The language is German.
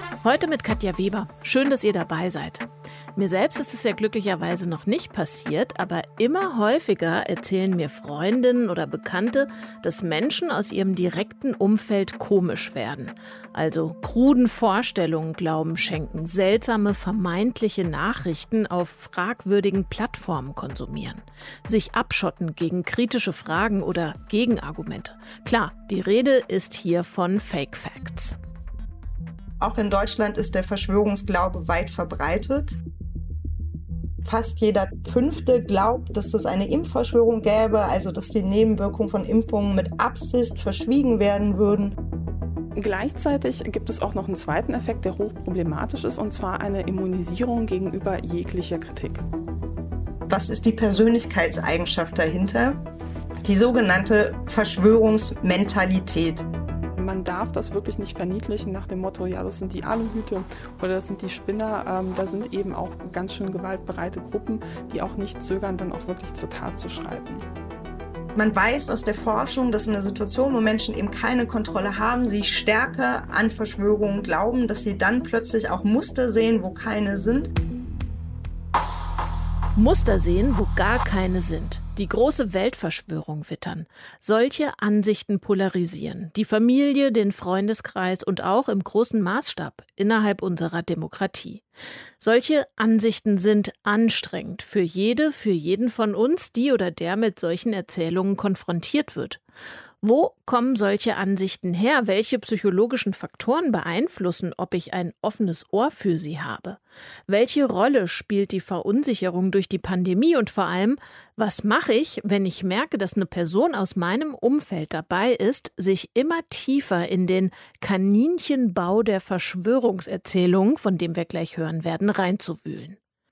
Heute mit Katja Weber. Schön, dass ihr dabei seid. Mir selbst ist es ja glücklicherweise noch nicht passiert, aber immer häufiger erzählen mir Freundinnen oder Bekannte, dass Menschen aus ihrem direkten Umfeld komisch werden. Also kruden Vorstellungen Glauben schenken, seltsame vermeintliche Nachrichten auf fragwürdigen Plattformen konsumieren, sich abschotten gegen kritische Fragen oder Gegenargumente. Klar, die Rede ist hier von Fake Facts. Auch in Deutschland ist der Verschwörungsglaube weit verbreitet. Fast jeder Fünfte glaubt, dass es eine Impfverschwörung gäbe, also dass die Nebenwirkungen von Impfungen mit Absicht verschwiegen werden würden. Gleichzeitig gibt es auch noch einen zweiten Effekt, der hochproblematisch ist, und zwar eine Immunisierung gegenüber jeglicher Kritik. Was ist die Persönlichkeitseigenschaft dahinter? Die sogenannte Verschwörungsmentalität man darf das wirklich nicht verniedlichen nach dem Motto, ja, das sind die Aluhüte oder das sind die Spinner. Ähm, da sind eben auch ganz schön gewaltbereite Gruppen, die auch nicht zögern, dann auch wirklich zur Tat zu schreiten. Man weiß aus der Forschung, dass in der Situation, wo Menschen eben keine Kontrolle haben, sie stärker an Verschwörungen glauben, dass sie dann plötzlich auch Muster sehen, wo keine sind. Muster sehen, wo gar keine sind. Die große Weltverschwörung wittern. Solche Ansichten polarisieren. Die Familie, den Freundeskreis und auch im großen Maßstab innerhalb unserer Demokratie. Solche Ansichten sind anstrengend für jede, für jeden von uns, die oder der mit solchen Erzählungen konfrontiert wird. Wo kommen solche Ansichten her? Welche psychologischen Faktoren beeinflussen, ob ich ein offenes Ohr für sie habe? Welche Rolle spielt die Verunsicherung durch die Pandemie und vor allem, was mache ich, wenn ich merke, dass eine Person aus meinem Umfeld dabei ist, sich immer tiefer in den Kaninchenbau der Verschwörungserzählung, von dem wir gleich hören werden, reinzuwühlen?